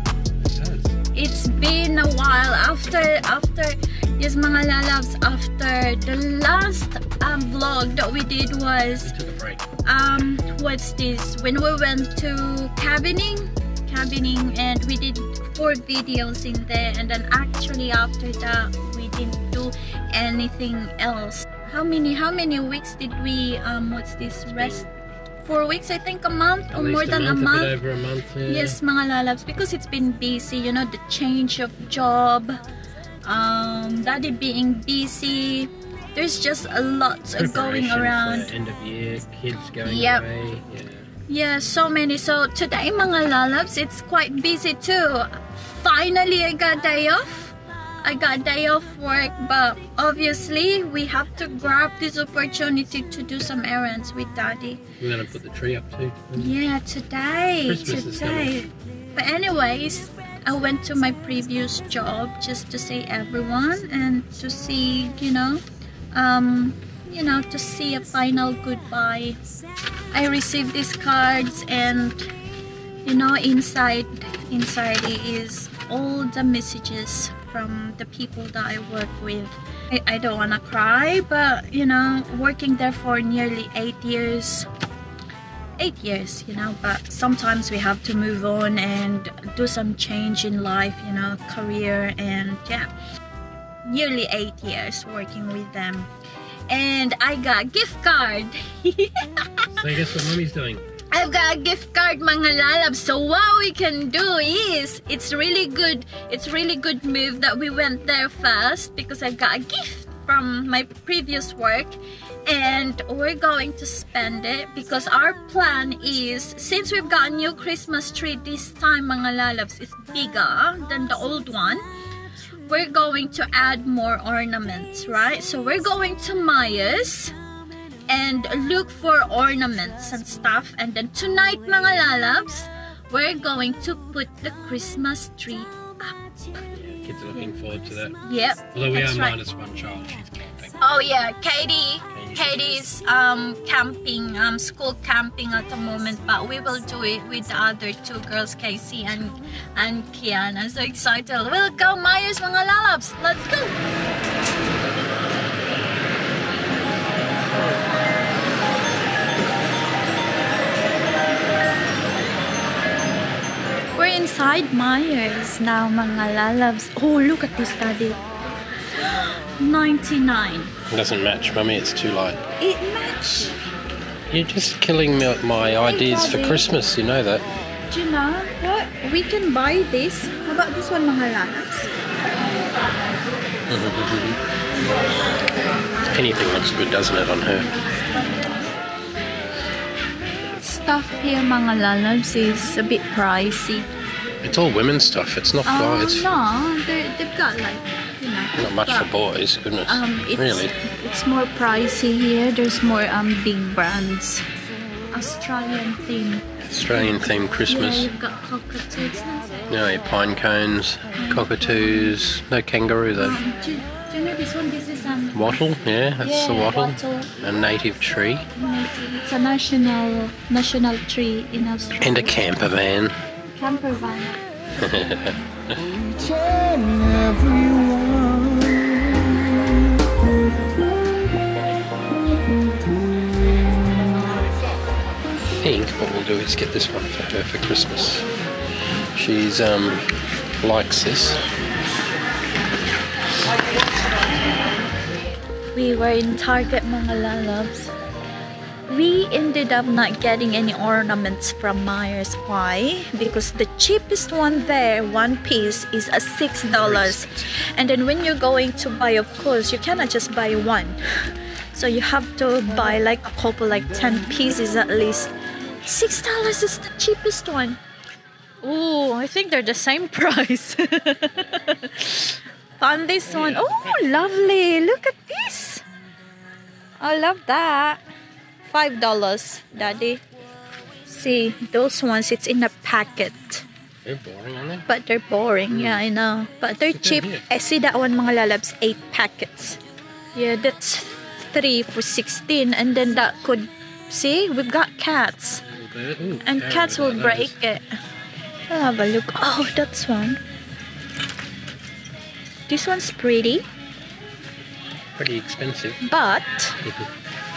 loves after the last um, vlog that we did was We took a break. um what's this when we went to cabining cabining and we did four videos in there and then actually after that we didn't do anything else how many how many weeks did we um what's this rest four weeks i think a month or more than a a month bit over a month. Yeah. Yes, mga lalabs, because it's been busy, you know, the change of job, um, daddy being busy, there's just a lot going around. End of year, kids going Yep. away. Yeah. Yeah, so many. So today, mga lalabs, it's quite busy too. Finally, I got day off. I got day off work, but obviously we have to grab this opportunity to do some errands with daddy. We're gonna put the tree up too. Yeah, today. Christmas is today. But anyways, I went to my previous job just to see everyone and to see, you know, um, you know, to see a final goodbye. I received these cards and you know inside inside is all the messages from the people that I work with. I, I don't wanna cry, but you know, working there for nearly eight years eight years you know but sometimes we have to move on and do some change in life you know career and yeah nearly eight years working with them and i got gift card So I guess what Mummy's doing? I've got a gift card mga lalabs. So what we can do is it's really good. It's really good move that we went there first because I got a gift from my previous work and we're going to spend it because our plan is since we've got a new Christmas tree this time mga lalabs is bigger than the old one we're going to add more ornaments right so we're going to Myers and look for ornaments and stuff and then tonight mga lalabs we're going to put the Christmas tree up kids are looking forward to that. yep Although we are right. minus one child. Oh yeah, Katie. Katie. Katie's um camping, um school camping at the moment, but we will do it with the other two girls, Casey and and Kiana. So excited! We'll go, Myers, mga lalabs. Let's go. We're inside Myers now, mga lalabs. Oh, look at this, Daddy. 99. It doesn't match, Mummy. It's too light. It match. You're just killing me, my ideas for Christmas. You know that. Do you know what? We can buy this. How about this one, mga lalabs? Anything looks good, doesn't it, on her? Stuff here, mga lalabs, is a bit pricey. It's all women's stuff. It's not guys. Ah, no. They're, they've got like, you know. Not much but, for boys. Goodness. Um, it's, really. It's more pricey here. There's more um big brands. Australian theme. Australian themed Yeah, Christmas. you've got cockatoos. You know, your pine cones, cockatoos, no kangaroo though. Um, do, do you know this one? This is um. Wattle, yeah, that's yeah, the wattle. wattle. A native tree. It's a national national tree in Australia. And a camper van. camper van. think what we'll do is get this one for her for Christmas. She's um likes this. We were in Target mga lalabs. We ended up not getting any ornaments from Myers. Why? Because the cheapest one there, one piece, is a six dollars. And then when you're going to buy, of course, you cannot just buy one. So you have to buy like a couple, like ten pieces at least. Six dollars is the cheapest one. Oh, I think they're the same price. Found this one. Oh, lovely. Look at this. I love that. Five dollars, daddy. See, those ones, it's in a packet. They're boring, aren't they? But they're boring. Yeah, I know. But they're cheap. I see that one, mga lalabs, eight packets. Yeah, that's three for 16. And then that could, see, we've got cats. Ooh, And cats will break it. I'll have a look. Oh, that's one. This one's pretty. pretty expensive. but